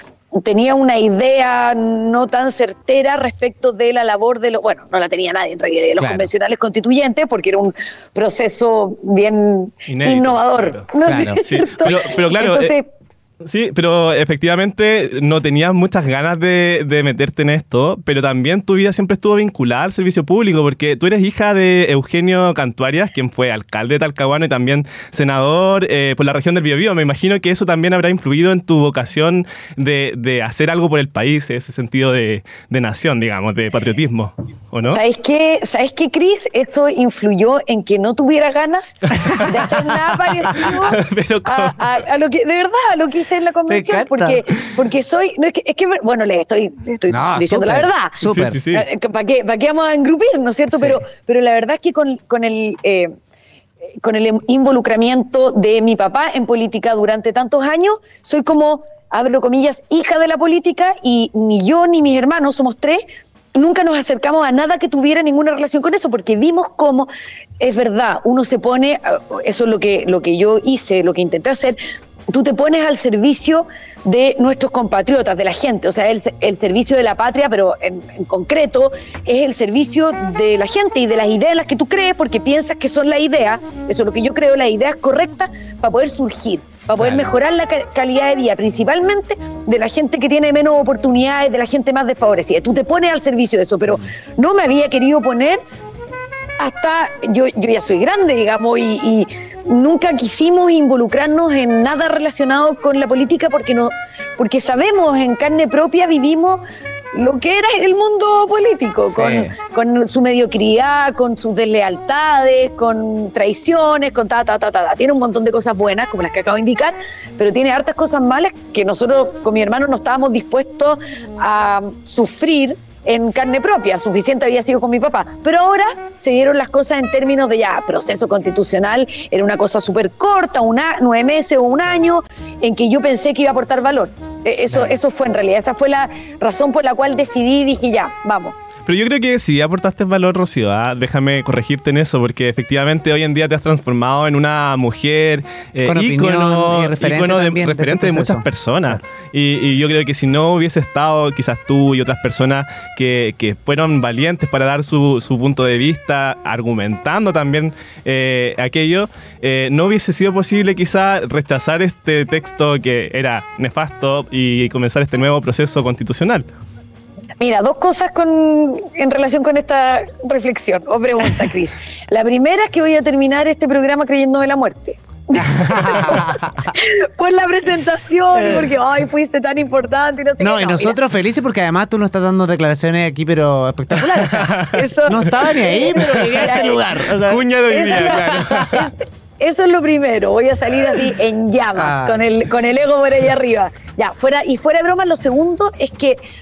tenía una idea no tan certera respecto de la labor de los, bueno, no la tenía nadie en realidad, de los Claro. convencionales constituyentes, porque era un proceso bien Inédito, innovador. Claro. Sí, pero, pero claro, Entonces, eh, sí, pero efectivamente no tenías muchas ganas de, de meterte en esto, pero también tu vida siempre estuvo vinculada al servicio público, porque tú eres hija de Eugenio Cantuarias, quien fue alcalde de Talcahuano y también senador eh, por la región del Biobío. Me imagino que eso también habrá influido en tu vocación de, de hacer algo por el país, ese sentido de, de nación, digamos, de patriotismo, ¿o no? ¿Sabes qué, ¿Sabes qué, Cris? Eso influyó en que no tuviera ganas de hacer nada parecido a lo que, de verdad, a lo que en la convención. Porque, porque soy, no es que, es que, bueno, le estoy, estoy No, diciendo la verdad. Súper. Sí, sí, sí. ¿Para qué, para qué vamos a engrupir, no es cierto? Pero, pero la verdad es que con, con el... eh, con el involucramiento de mi papá en política durante tantos años, soy como, abro comillas, hija de la política y ni yo ni mis hermanos, somos tres, nunca nos acercamos a nada que tuviera ninguna relación con eso, porque vimos cómo, es verdad, uno se pone, eso es lo que, lo que yo hice, lo que intenté hacer, tú te pones al servicio de nuestros compatriotas, de la gente, o sea, el, el servicio de la patria, pero en, en, concreto es el servicio de la gente y de las ideas en las que tú crees, porque piensas que son la idea, eso es lo que yo creo, las ideas correctas para poder surgir, para poder Claro. mejorar la ca- calidad de vida, principalmente de la gente que tiene menos oportunidades, de la gente más desfavorecida. Tú te pones al servicio de eso, pero no me había querido poner hasta yo, yo ya soy grande, digamos, y, y nunca quisimos involucrarnos en nada relacionado con la política porque no, porque sabemos en carne propia vivimos lo que era el mundo político, Sí. con, con su mediocridad, con sus deslealtades, con traiciones, con ta, ta, ta, ta, ta. Tiene un montón de cosas buenas, como las que acabo de indicar, pero tiene hartas cosas malas que nosotros con mi hermano no estábamos dispuestos a sufrir en carne propia, suficiente había sido con mi papá. Pero ahora se dieron las cosas en términos de ya, proceso constitucional, era una cosa súper corta, una, nueve meses o un año, en que yo pensé que iba a aportar valor. Eh, Eso, eso fue en realidad, esa fue la razón por la cual decidí y dije ya, vamos. Pero yo creo que sí aportaste valor, Rocío. ¿ah? Déjame corregirte en eso, porque efectivamente hoy en día te has transformado en una mujer eh, Con ícono, referente ícono de, también referente muchas personas. Y, y yo creo que si no hubiese estado quizás tú y otras personas que, que fueron valientes para dar su, su punto de vista, argumentando también eh, aquello, eh, no hubiese sido posible quizás rechazar este texto que era nefasto y comenzar este nuevo proceso constitucional. Mira, dos cosas con, en relación con esta reflexión o pregunta, Cris. La primera es que voy a terminar este programa creyéndome la muerte. Por la presentación y porque, ay, fuiste tan importante y no sé No, qué. y nosotros felices porque además tú nos estás dando declaraciones aquí, pero espectaculares. Eso, no estaba ni ahí, pero llegué a este lugar. O sea, Cuña de hoy día, claro. este- eso es lo primero. Voy a salir así en llamas, Ah. con, el, con el ego por ahí arriba. Ya, fuera, y fuera de broma, lo segundo es que